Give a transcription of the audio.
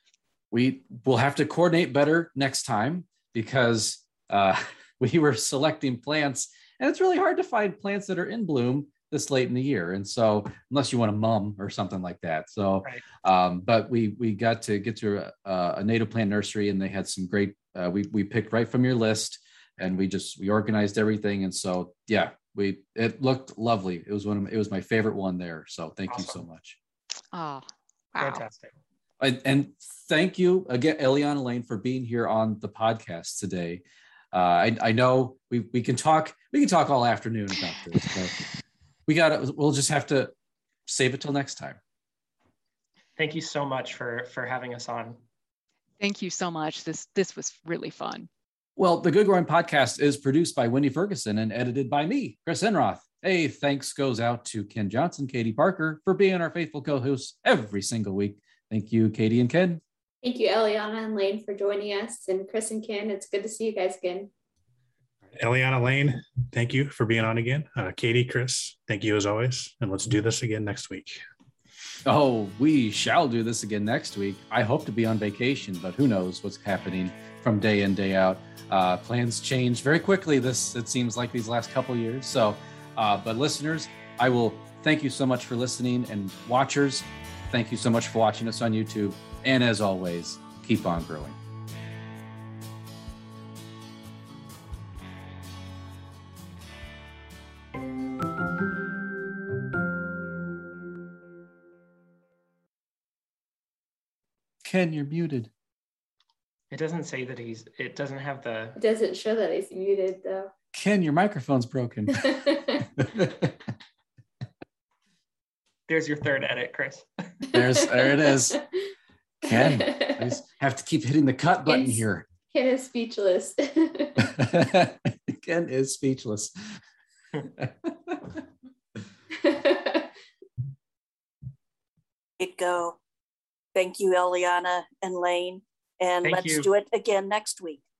We will have to coordinate better next time because uh, we were selecting plants, and it's really hard to find plants that are in bloom this late in the year. And so, unless you want a mum or something like that. So, right. um, but we we got to get to a, a, native plant nursery, and they had some great. Uh, we we picked right from your list, and we just we organized everything. And so, yeah, we it looked lovely. It was one of it was my favorite one there. So, thank awesome. you so much. Oh, wow. fantastic. And, and thank you again, Eliana Layne, for being here on the podcast today. Uh, I, I know we, we can talk we can talk all afternoon about this, but we got to we'll just have to save it till next time. Thank you so much for for having us on. Thank you so much. This this was really fun. Well the good growing podcast is produced by wendy ferguson and edited by me chris enroth. Hey thanks goes out to ken johnson katie parker for being our faithful co-hosts every single week. Thank you katie and ken thank you eliana and layne for joining us and chris and ken it's good to see you guys again Eliana Layne, thank you for being on again. Uh, Katie, Chris, thank you as always. And let's do this again next week. Oh, we shall do this again next week. I hope to be on vacation, but who knows what's happening from day in, day out. Uh, plans change very quickly. This, it seems like these last couple years. So, uh, but listeners, I will thank you so much for listening and watchers. Thank you so much for watching us on YouTube. And as always, keep on growing. Ken, you're muted. It doesn't say that he's, it doesn't have the. It doesn't show that he's muted though. Ken, your microphone's broken. There's your third edit, Chris. There's, there it is. Ken, I just have to keep hitting the cut button Ken's, here. Ken is speechless. Ken is speechless. it go. Thank you, Eliana and Layne. And Thank let's you. do it again next week.